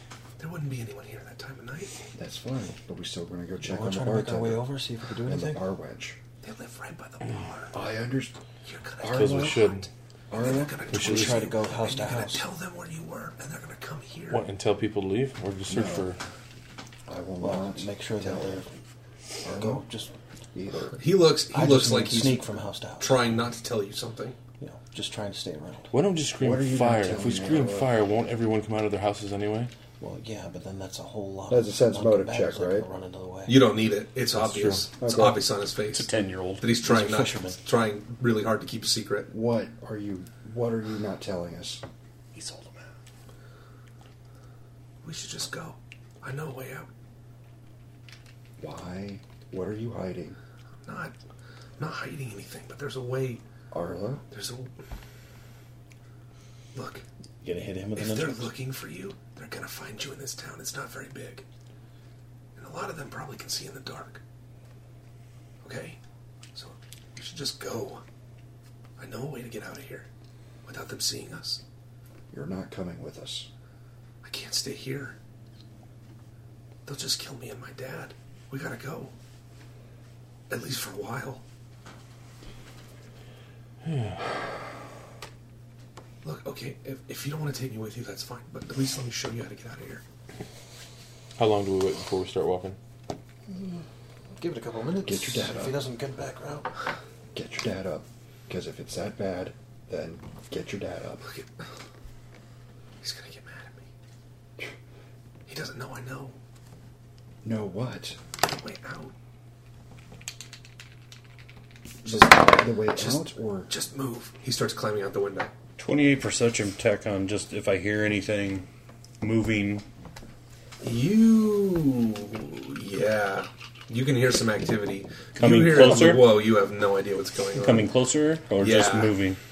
There wouldn't be anyone here that time of night. That's fine. But we still going to go check We're on the trying to make our way bartender over, see if we can do and the anything. bar wench. They live right by the bar. I understand. You're gonna. Our Because we what? should. Our they're what? gonna We should torture try to you, go house and to you're gonna house. Tell them where you were, and they're gonna come here. What and tell people to leave or just search No. for? I will Well, not make sure that they're go just. either. He looks. He I looks just like need to he's sneak from house to house. trying not to tell you something. You know, just trying to stay around. Why don't we just What are you gonna scream fire? tell If we me scream about- fire, won't everyone come out of their houses anyway? Well, yeah, but then that's a whole lot. That's a of sense monkey motive battles check, that could right? Run into the way. You don't need it. It's obvious. It's Okay. obvious on his face. It's a ten-year-old. that he's trying a not, fisherman. trying really hard to keep a secret. What are you? What are you not telling us? He sold him out. We should just go. I know a way out. Why? What are you hiding, Not, not hiding anything, but there's a way. Arla? There's a look. You gonna hit him with an If they're instrument? looking for you, they're gonna find you in this town. It's not very big, and a lot of them probably can see in the dark. Okay, so we should just go. I know a way to get out of here without them seeing us. You're not coming with us. I can't stay here. They'll just kill me and my dad. We gotta go. At least for a while. Look, okay, if, if you don't want to take me with you, that's fine, but at least let me show you how to get out of here. How long do we wait before we start walking? Give it a couple minutes. Get your dad If up. he doesn't get back around, Get your dad up, because if it's that bad, then get your dad up. Look, it, he's gonna get mad at me. He doesn't know I know. Know what? The way out. Just the way out, Just, or just move. He starts climbing out the window. Twenty-eight perception check on just if I hear anything moving. You, yeah, you can hear some activity. Coming you hear closer? Whoa, you have no idea what's going on. Coming closer or just Yeah. moving?